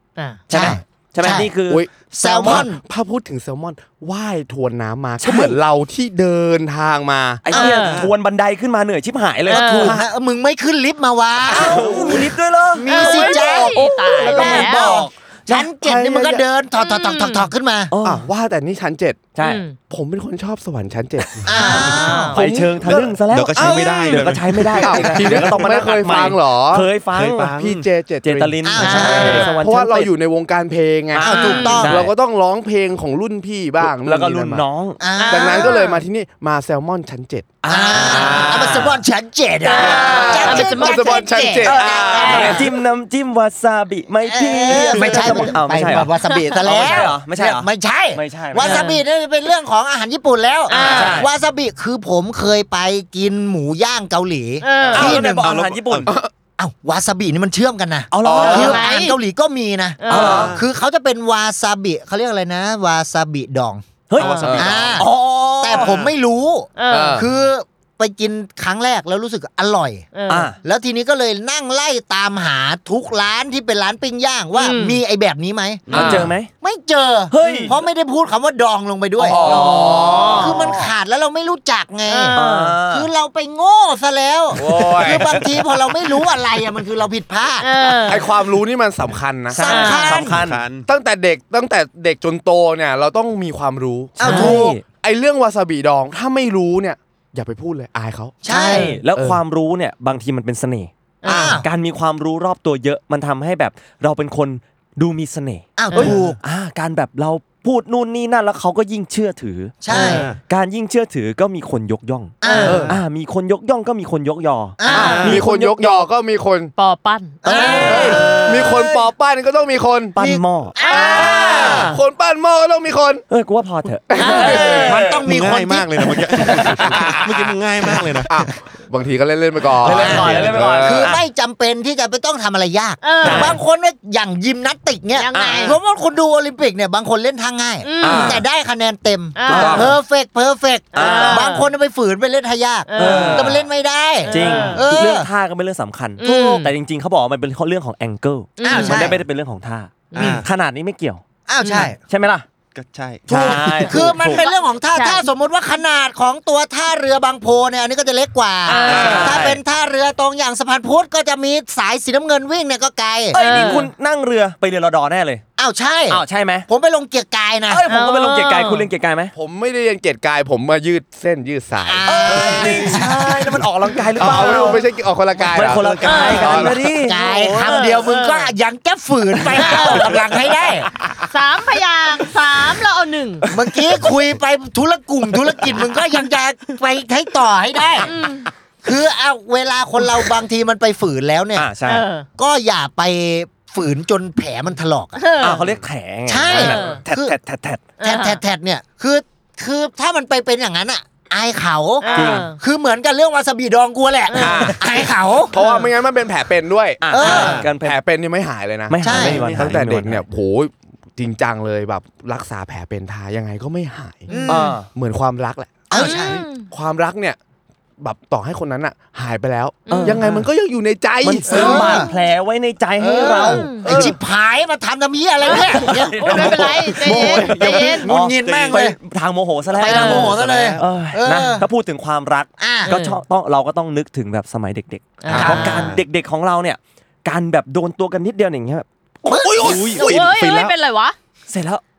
อ่ะ ใช่ไหม ใช่ ใช่ไหม ใช่ นี่คือ อุ๊ย แซลมอน ถ้าพูดถึงแซลมอนว่ายทวนน้ำมาก็เหมือนเราที่เดินทางมา ไอ้เนี่ย เออ ทวนบันไดขึ้นมาเหนื่อยชิบหายเลย เออ ถูก ฮะมึงไม่ขึ้นลิฟต์มาวะ มีลิฟต์ด้วยเหรอ มีสิจ๊ะ โอ้ยตายแล้ว แม่บอกชั้นเจ็ดนี่มันก็เดินถอดถอดถอดถอดถอดขึ้นมา อ่ะว่าแต่นี่ชั้นเจ็ด ใช่ อืม ผมเป็นคนชอบสวรรค์ชั้นเจ็ด อ้าว ไปเชิงทะลึ่งซะแล้ว เดี๋ยวก็ใช้ไม่ได้ เดี๋ยวก็ใช้ไม่ได้ อ้าว เดี๋ยวก็ต้องมานั่ ไม่เคย อัดใม่ ฟังเหรอ เคยฟัง เคยฟัง พี่เจเจ เจตลิน อ้าวใช่ สวรรค์ เพราะว่า ชั้น เรา จ็ด อยู่ในวงการเพลงไง อ้าวถูกต้อง ใช่ เราก็ต้องร้องเพลงของรุ่นพี่บ้าง แล้วก็รุ่นน้อง อ่า ดังนั้นก็เลยมาที่นี่มาแซลมอนชั้นเจ็ด อ่าอเมซอน ชั้นเจ็ดอ่ะ อ่า Amazon ชั้น Amazon ชั้นเจ็ด เออ จิ้มน้ำจิ้มวาซาบิไหม่พี่ ไม่ใช่ เอาไม่ใช่เหรอ วาซาบิซะแล้ว เอาไม่ใช่เหรอไม่ใช่เหรอ ไม่ใช่ ไม่ใช่ไม่ใช่ วาซาบินี่เป็นเรื่องของอาหารญี่ปุ่นแล้ว อ่า วาซาบิคือผมเคยไปกินหมูย่างเกาหลี เออ า ที่หนึ่แล้วไหนง บอกอาหารญี่ปุ่น อ้าววาซาบินี่มันเชื่อมกันนะ เอาเหรอ คือ ใช่ อาหารเกาหลีก็มีนะ เออ คือเขาจะเป็นวาซาบิเขาเรียกอะไรนะ วาซาบิดอง เฮ้ย เอาวาซาบิ อ่า อ๋อ แต่ผมไม่รู้ เออ คือไปกินครั้งแรกแล้วรู้สึกอร่อย เออ อ่ะ แล้วทีนี้ก็เลยนั่งไล่ตามหาทุกร้านที่เป็นร้านปิ้งย่างว่า อืม มีไอแบบนี้ไหม แล้วเจอไหม ไม่เจอ เฮ้ย เพราะไม่ได้พูดคำว่าดองลงไปด้วย คือมันขาดแล้วเราไม่รู้จักไง เออ คือเราไปโง่ซะแล้ว โอ้ย คือบางทีพอเราไม่รู้อะไรอะมันคือเราผิดพลาด เออ ไอความรู้นี่มันสำคัญนะ สำคัญ สำคัญ คัน ตั้งแต่เด็กตั้งแต่เด็กจนโตเนี่ยเราต้องมีความรู้ อ้าว ใช่ ถูก ไอเรื่องวาซาบิดองถ้าไม่รู้เนี่ย อย่าไปพูดเลยอายเขา ใช่ ใช่ แล้ว เออ ความรู้เนี่ยบางทีมันเป็นเสน่ห์ อ่า การมีความรู้รอบตัวเยอะมันทำให้แบบเราเป็นคนดูมีเสน่ห์ อ้าว เอ้ย ถูก อ่าการแบบเราพูดนู่นนี่นั่นแล้วเขาก็ยิ่งเชื่อถือ ใช่ การยิ่งเชื่อถือก็มีคนยกย่อง เออ อ่ามีคนยกย่องก็มีคนยกยออ อ่า มีคนยกยอก็มีคน ปอปั้น มีคนปอปั้นก็ต้องมีคน ปั้นหม้อ คนปั้นหม้อก็ต้องมีคน เออกูว่าพอเถอะ มันต้องมีคน ง่าย ที่ มากเลยนะเมื่อกี้ เมื่อกี้มึงง่ายมากเลยนะ อ่ะบางทีก็เล่นเล่นๆไปก่อน เล่นๆก่อนเล่นๆไปก่อน คือไม่จำเป็นที่จะไปต้องทำอะไรยาก เออบ างคนเนี่ยอย่างยิมนาสติกเนี่ย ยังไง เพราะว่าคุณดูโอลิมปิกเนี่ยบางคนเล่นท่าง่าย อืม แต่ได้คะแนนเต็ม ถูกต้อง เพอร์เฟกเพอร์เฟก อ่า บางคนไปฝืนไปเล่นท่ายาก เออ แต่มันเล่นไม่ได้ จริง เออ เรื่องท่าก็เป็นเรื่องสำคัญ ถูก แต่จริงๆเขาบอกว่ามันเป็นเรื่องของแองเกิล อ้าวใช่ มันไม่ได้เป็นเรื่องของท่า อ่า ขนาดนี้ไม่เกี่ยว อ้าวใช่ ใช่ไหมล่ะ ก็ใช่ ใช่ คือมัน ถูก เป็นเรื่องของท่า ใช่ ถ้าสมมุติว่าขนาดของตัวท่าเรือบางโพเนี่ยอันนี้ก็จะเล็กกว่า อ่า ถ้าเป็นท่าเรือตรงอย่างสะพานพุทธก็จะมีสายสีน้ำเงินวิ่งเนี่ยก็ไกล เอ้ยนี่คุณนั่งเรือไปเรือรอดอแน่เลย อ้าวใช่ อ้าวใช่ไหม ผมไปลงเกียร์กายนะ เอ้ยผมก็ไปลงเกียร์กายคุณเล่นเกียร์กายไหม ผมไม่ได้เรียนเกียรติกายผมมายืดเส้นยืดสาย อ่า เออจริงใช่แล้วมันออกกำลังกายหรือ เอา เปล่า เอาไม่ใช่ออกคนละกายเหร มัน อ คนละกายกันนะดิ กายคำเดียวมึงก็ยังจะฝืนไปออกกำลังให้ได้ สามพยางค์สามเราเอาหนึ่ง เมื่อกี้คุยไปธุรกุ่มธุรกิจมึงก็ยังจะไปให้ต่อให้ได้ คือเอาเวลาคนเราบางทีมันไปฝืนแล้วเนี่ย อ่าใช่ เออ ก็อย่าไปฝืนจนแผลมันถลอกอะ อ่าเขาเรียกแถง ใช่ แบบแถดแถดแถดแทดแถดแทดแทดเนี่ยคือคือถ้ามันไปเป็นอย่างนั้นอ่ะ อายเขา อ่า คือเหมือนกันเรื่องวาซาบิดองกูแหละ อ่า อายเขา เพราะว่าไม่งั้นมันเป็นแผลเป็นด้วย อ่ะ เออ การแผ แผล ล เป็นยังไม่หายเลยนะ ไม่หาย ใช่ ไม่มีวันหาย ตั้งแต่เด็ก ไม่มีวั เนี่ยโหยจริงจังเลยแบบรักษาแผลเป็นทายังไงก็ไม่หาย อืม อ่า เหมือนความรักแหละ เออใช่ ความรักเนี่ยแบบต่อให้คนนั้นอะหายไปแล้ว เออ ยังไงมันก็ยังอยู่ในใจ มันซื้อ เออ บาดแผลไว้ในใจให้เรา ไอชิบหายมาทำน้ำเยี่ยอะไรเนี่ย โอ้ยไม่เป็นไรใจเย็นใจเย็น งุนงินแม่ง ไป เลย ทางโมโหซะแล้ว ไปทางโมโหซะเลย เออ เออ นะถ้าพูดถึงความรัก อ่า ก็ชอบต้องเราก็ต้องนึกถึงแบบสมัยเด็ก อ่า ๆเพราะการเด็กๆของเราเนี่ย การแบบโดนตัวกันนิดเดียวอย่างเงี้ยแบบ อุ๊ยอุ๊ย เฮ้ย อุ๊ย เฮ้ย ฟินแล้ว เป็นไรวะ เสร็จแล้ว